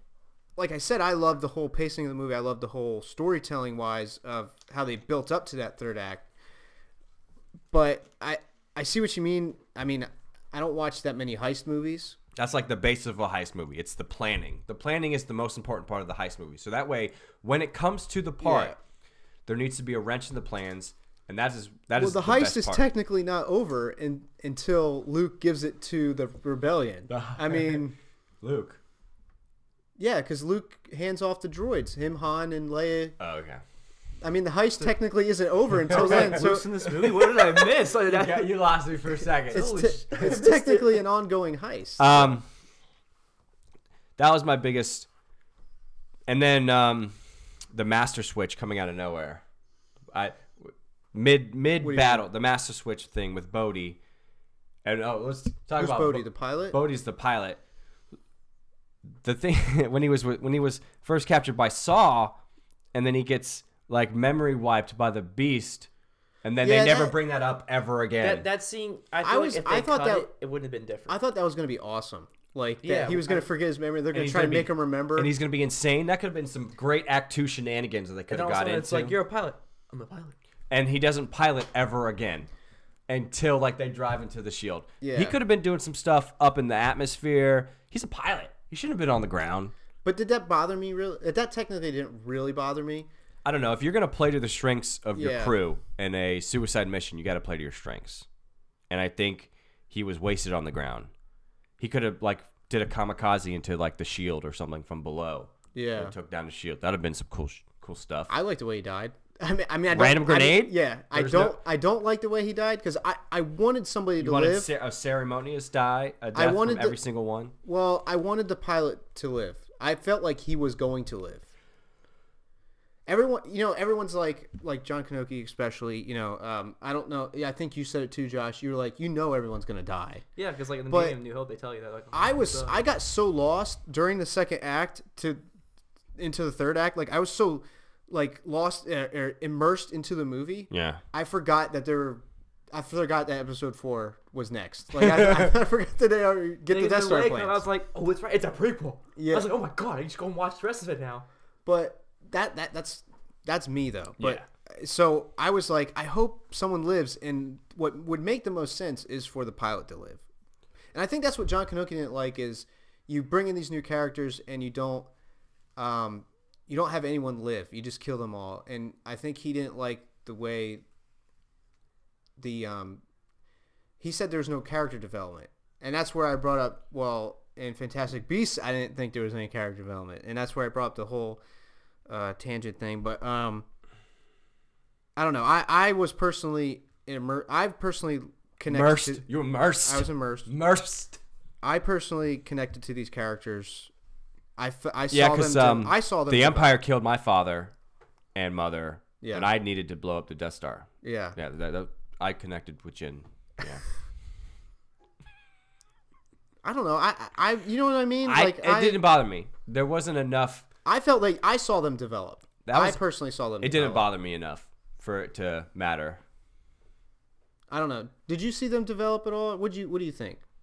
like I said, I loved the whole pacing of the movie. I loved the whole storytelling wise of how they built up to that third act. But I I see what you mean. I mean, I don't watch that many heist movies. That's like the basis of a heist movie. It's the planning. The planning is the most important part of the heist movie. So that way, when it comes to the part, Yeah. there needs to be a wrench in the plans, and that is that Well, is the, heist best is part. technically not over in, until Luke gives it to the rebellion. I mean, Luke. yeah, because Luke hands off the droids, him, Han, and Leia. Oh, okay. I mean, the heist technically isn't over until then. So Luke's in this movie. What did I miss? Like, that- Yeah, you lost me for a second. it's, te- it's technically an ongoing heist. um, that was my biggest, and then um, the master switch coming out of nowhere. I mid mid battle the master switch thing with Bodhi, and oh, let's talk Who's about Bodhi, Bo- the pilot? Bodhi's the pilot. The thing when he was when he was first captured by Saw, and then he gets like memory wiped by the Beast, and then Yeah, they never that- bring that up ever again. that, that scene, I, feel I like was- if they I thought cut that- it, it wouldn't have been different. I thought that was going to be awesome. Like, that Yeah, he was going I- to forget his memory. They're going he's to try to gonna be- make him remember. and he's gonna be insane. That could have been some great Act Two shenanigans that they could have and also, got into. it's like you're a pilot. I'm a pilot. and he doesn't pilot ever again until like they drive into the shield. Yeah. He could have been doing some stuff up in the atmosphere. He's a pilot. He shouldn't have been on the ground. but did that bother me? Really? That technically didn't really bother me. I don't know. If you're gonna play to the strengths of your Yeah. crew in a suicide mission, you got to play to your strengths. And I think he was wasted on the ground. He could have like did a kamikaze into like the shield or something from below. Yeah. And took down the shield. That'd have been some cool, sh- cool stuff. I like the way he died. I mean, I mean, I don't, Random I mean, grenade? yeah, I There's don't, no- I don't like the way he died because I, I wanted somebody to you wanted live. cer- a ceremonious die, a death wanted from to- every single one. well, I wanted the pilot to live. I felt like he was going to live. Everyone, you know, everyone's like, like John Kanoki especially. You know, um, I don't know. Yeah, I think you said it too, Josh. You were like, you know, everyone's gonna die. Yeah, because like in the But- beginning of New Hope, they tell you that. Like, I was I got so lost during the second act to into the third act. Like I was so like lost er, er, immersed into the movie. Yeah. I forgot that there. Were, I forgot that episode four was next. Like I, I forgot that they already get the Death Star I was plans. like, oh, it's right. It's a prequel. Yeah. I was like, oh my god, I just go and watch the rest of it now. But that that that's that's me though. But Yeah. so I was like, I hope someone lives. And what would make the most sense is for the pilot to live. And I think that's what John Canuckin didn't like is you bring in these new characters and you don't um, you don't have anyone live. You just kill them all. And I think he didn't like the way the um, he said there was no character development, and that's where I brought up. Well, in Fantastic Beasts, I didn't think there was any character development, and that's where I brought up the whole uh, tangent thing. But um, I don't know. I I was personally immer- I've personally connected. Immersed. to- You immersed. I was immersed. immersed. I personally connected to these characters. I, f- I saw Yeah, them. because do- um, I saw them. The do- Empire killed my father and mother, Yeah. and I needed to blow up the Death Star. Yeah. Yeah, that, that, I connected with Jin. Yeah, I don't know. I, I, I- you know what I mean? I, like it I, didn't bother me. There wasn't enough. I felt like I saw them develop. That was- I personally saw them. It didn't develop. bother me enough for it to matter. I don't know. Did you see them develop at all? Would you? What do you think?